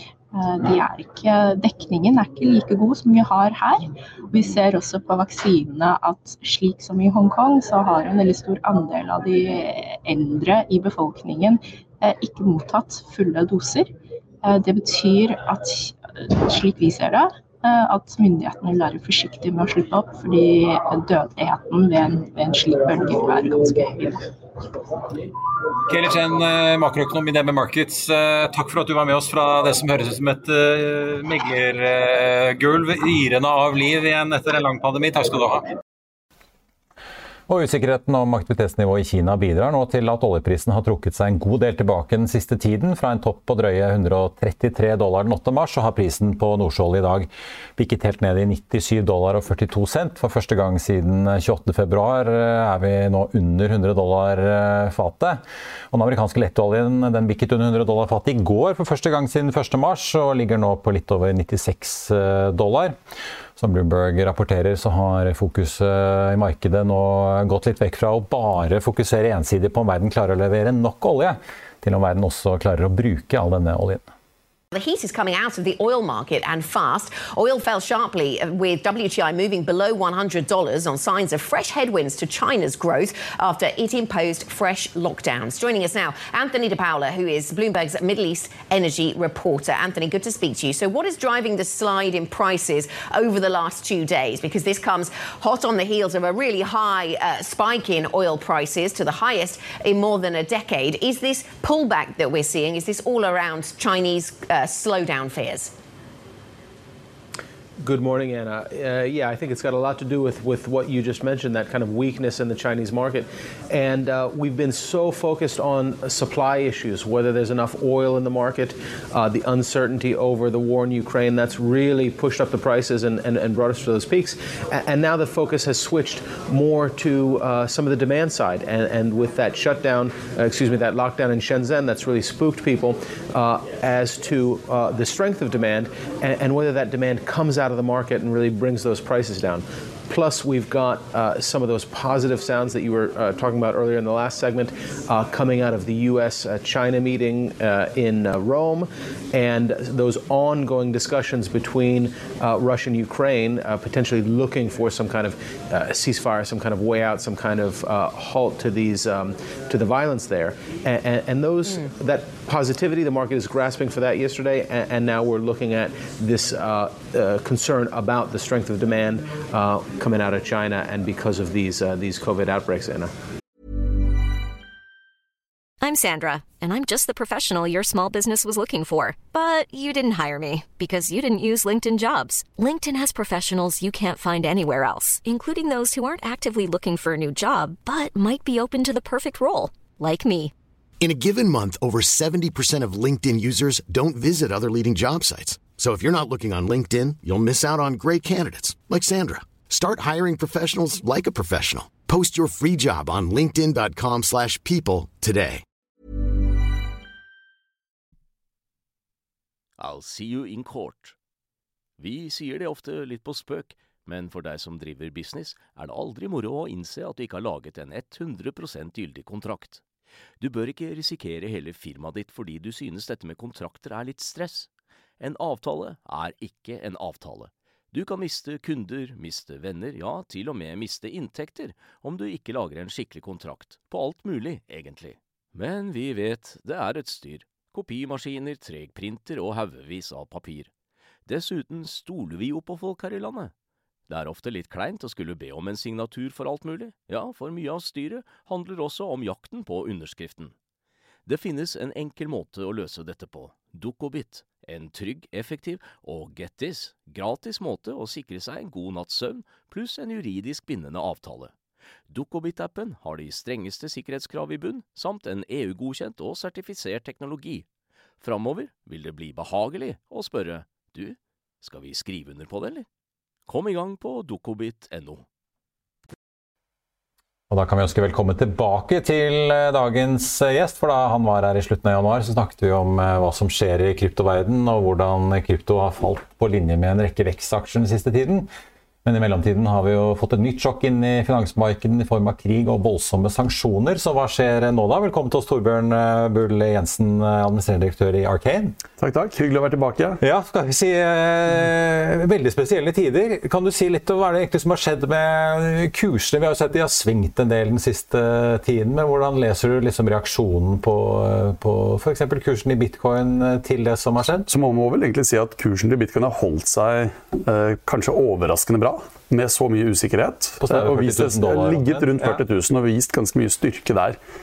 Eh, er ikke, dekningen er ikke like god som vi har her. Vi ser også på vaksinene at slik som i Hongkong, så har en veldig stor andel av de eldre i befolkningen eh, ikke mottatt fulle doser. Eh, det betyr at slik vi ser det, at myndighetene vil være forsiktige med å slippe opp, fordi dødeligheten ved en, ved en slik bølge vil være ganske høy. Kelly Chen, eh, makroøkonom i DB Markets. Eh, takk for at du var med oss fra det som høres ut som et uh, meglergulv yrende av liv igjen etter en lang pandemi. Takk skal du ha. Og Usikkerheten om aktivitetsnivået i Kina bidrar nå til at oljeprisen har trukket seg en god del tilbake den siste tiden. Fra en topp på drøye 133 dollar den 8. mars, så har prisen på nordsjøolje i dag bikket helt ned i 97 dollar og 42 cent. For første gang siden 28. februar er vi nå under 100 dollar eh, fatet. Den amerikanske lettoljen den bikket under 100 dollar fatet i går for første gang siden 1. mars, og ligger nå på litt over 96 eh, dollar. Som Bloomberg rapporterer, så har fokuset i markedet nå gått litt vekk fra å bare fokusere ensidig på om verden klarer å levere nok olje, til om verden også klarer å bruke all denne oljen. The heat is coming out of the oil market and fast. Oil fell sharply uh, with WTI moving below $100 on signs of fresh headwinds to China's growth after it imposed fresh lockdowns. Joining us now, Anthony De Paula, who is Bloomberg's Middle East energy reporter. Anthony, good to speak to you. So, what is driving the slide in prices over the last two days? Because this comes hot on the heels of a really high uh, spike in oil prices to the highest in more than a decade. Is this pullback that we're seeing, is this all around Chinese? Uh, uh, slowdown fears? Good morning, Anna. Uh, yeah, I think it's got a lot to do with, with what you just mentioned, that kind of weakness in the Chinese market. And uh, we've been so focused on supply issues, whether there's enough oil in the market, uh, the uncertainty over the war in Ukraine, that's really pushed up the prices and, and, and brought us to those peaks. And, and, now the focus has switched more to uh, some of the demand side. And, and with that shutdown, uh, excuse me, that lockdown in Shenzhen, that's really spooked people uh, as to the strength of demand and, and whether that demand comes out of the market and really brings those prices down. Plus, we've got uh, some of those positive sounds that you were uh, talking about earlier in the last segment uh, coming out of the U.S. Uh, China meeting uh, in uh, Rome and those ongoing discussions between uh, Russia and Ukraine, uh, potentially looking for some kind of uh, ceasefire, some kind of way out, some kind of halt to these um, to the violence there. And, and, and those mm. that positivity, the market is grasping for that yesterday, and, and now we're looking at this concern about the strength of demand coming out of China and because of these uh, these COVID outbreaks, Anna. I'm Sandra, and I'm just the professional your small business was looking for. But you didn't hire me because you didn't use LinkedIn Jobs. LinkedIn has professionals you can't find anywhere else, including those who aren't actively looking for a new job but might be open to the perfect role, like me. In a given month, over 70% of LinkedIn users don't visit other leading job sites. So if you're not looking on LinkedIn, you'll miss out on great candidates like Sandra. Start hiring professionals like a professional. Post your free job on linkedin.com slash people today. I'll see you in court. Vi sier det ofte litt på spøk, men for deg som driver business, er det aldri moro å innse at du ikke har laget en 100% gyldig kontrakt. Du bør ikke risikere hele firmaet ditt fordi du synes dette med kontrakter er litt stress. En avtale er ikke en avtale. Du kan miste kunder, miste venner, ja, til og med miste inntekter om du ikke lager en skikkelig kontrakt, på alt mulig, egentlig. Men vi vet det er et styr. Kopimaskiner, tregprinter og haugevis av papir. Dessuten stoler vi jo på folk her i landet. Det er ofte litt kleint å skulle be om en signatur for alt mulig, ja, for mye av styret handler også om jakten på underskriften. Det finnes en enkel måte å løse dette på, Dukkobit. En trygg, effektiv og gettis gratis måte å sikre seg en god natts søvn pluss en juridisk bindende avtale. Dukkobit-appen har de strengeste sikkerhetskrav i bunn, samt en EU-godkjent og sertifisert teknologi. Framover vil det bli behagelig å spørre du, skal vi skrive under på det, eller? Kom i gang på dukkobit.no. Og Da kan vi ønske velkommen tilbake til eh, dagens eh, gjest. for Da han var her i slutten av januar, så snakket vi om eh, hva som skjer i kryptoverden, og hvordan krypto har falt på linje med en rekke vekstaksjer den siste tiden. Men i mellomtiden har vi jo fått et nytt sjokk inn i finansmarkedet i form av krig og voldsomme sanksjoner. Så hva skjer nå da? Velkommen til oss, Torbjørn eh, Bull Jensen, eh, administrerende direktør i Arcane. Takk, takk. Hyggelig å være tilbake. Ja, skal vi si eh, Veldig spesielle tider. Kan du si litt om hva er det egentlig som har skjedd med kursene? Vi har jo sett de har svingt en del den siste tiden, men hvordan leser du liksom reaksjonen på, på f.eks. kursen i bitcoin til det som har skjedd? Så må man vel egentlig si at kursen til bitcoin har holdt seg eh, kanskje overraskende bra med så mye usikkerhet. Og vist, dollar, ligget rundt 40 000 og vist ganske mye styrke der.